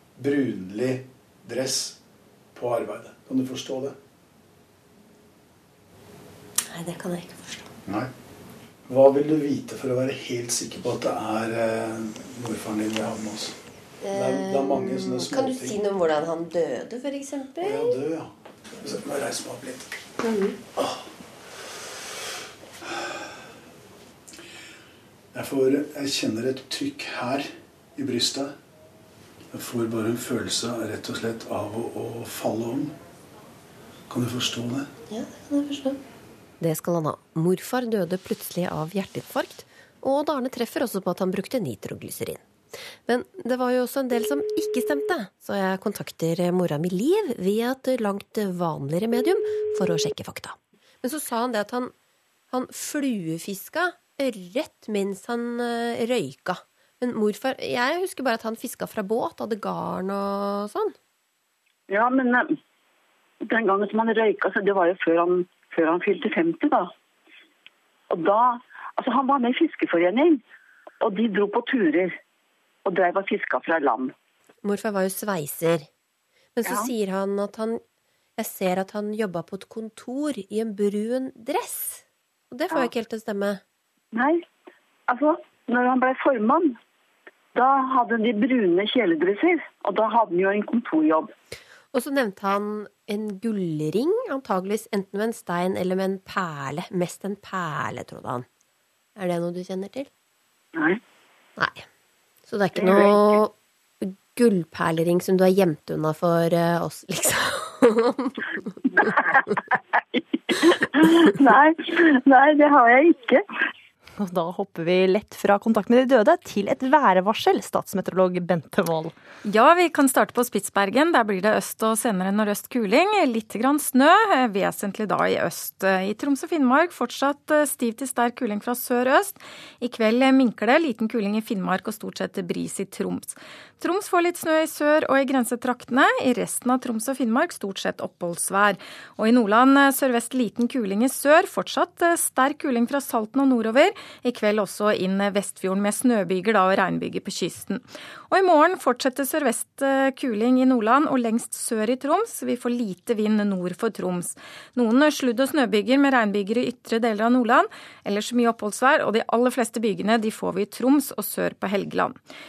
brunlig dress på arbeidet. Kan du forstå det? Nei, det kan jeg ikke forstå. Nei. Hva vil du vite for å være helt sikker på at det er eh, morfaren din vi har med oss? Det er, det er mange sånne småting. Kan du si noe om hvordan han døde, f.eks.? Ja, død, ja. Reis meg opp litt. Mm -hmm. Jeg, får, jeg kjenner et trykk her i brystet. Jeg får bare en følelse rett og slett av å, å falle om. Kan du forstå det? Ja, det kan jeg forstå. Det skal han ha. Morfar døde plutselig av hjerteinfarkt. Og Arne treffer også på at han brukte nitroglyserin. Men det var jo også en del som ikke stemte, så jeg kontakter mora mi Liv via et langt vanligere medium for å sjekke fakta. Men så sa han det at han, han fluefiska ørret mens han uh, røyka. Men morfar Jeg husker bare at han fiska fra båt, hadde garn og sånn. Ja, men uh, den gangen som han røyka, så det var jo før han, før han fylte 50, da. Og da Altså, han var med i fiskeforening, og de dro på turer. Og dreiv og fiska fra land. Morfar var jo sveiser. Men så ja. sier han at han Jeg ser at han jobba på et kontor i en brun dress. Og det får jo ja. ikke helt til å stemme. Nei, altså når han ble formann, da hadde de brune kjeledresser. Og da hadde han jo en kontorjobb. Og så nevnte han en gullring, antageligvis enten med en stein eller med en perle. Mest en perle, trodde han. Er det noe du kjenner til? Nei. Nei. Så det er ikke noe gullperlering som du har gjemt unna for uh, oss, liksom? nei. nei, det har jeg ikke. Og da hopper vi lett fra kontakt med de døde til et værvarsel, statsmeteorolog Bente Wold. Ja, vi kan starte på Spitsbergen. Der blir det øst og senere nordøst kuling. Litt grann snø, vesentlig da i øst. I Troms og Finnmark fortsatt eh, stiv til sterk kuling fra sør-øst. I kveld minker det, liten kuling i Finnmark og stort sett bris i Troms. Troms får litt snø i sør og i grensetraktene. I resten av Troms og Finnmark stort sett oppholdsvær. Og i Nordland eh, sørvest liten kuling i sør, fortsatt eh, sterk kuling fra Salten og nordover. I kveld også inn Vestfjorden med snøbyger og regnbyger på kysten. Og i morgen fortsetter sørvest eh, kuling i Nordland og lengst sør i Troms. Vi får lite vind nord for Troms. Noen sludd- og snøbyger med regnbyger i ytre deler av Nordland. Ellers mye oppholdsvær, og de aller fleste bygene får vi i Troms og sør på Helgeland.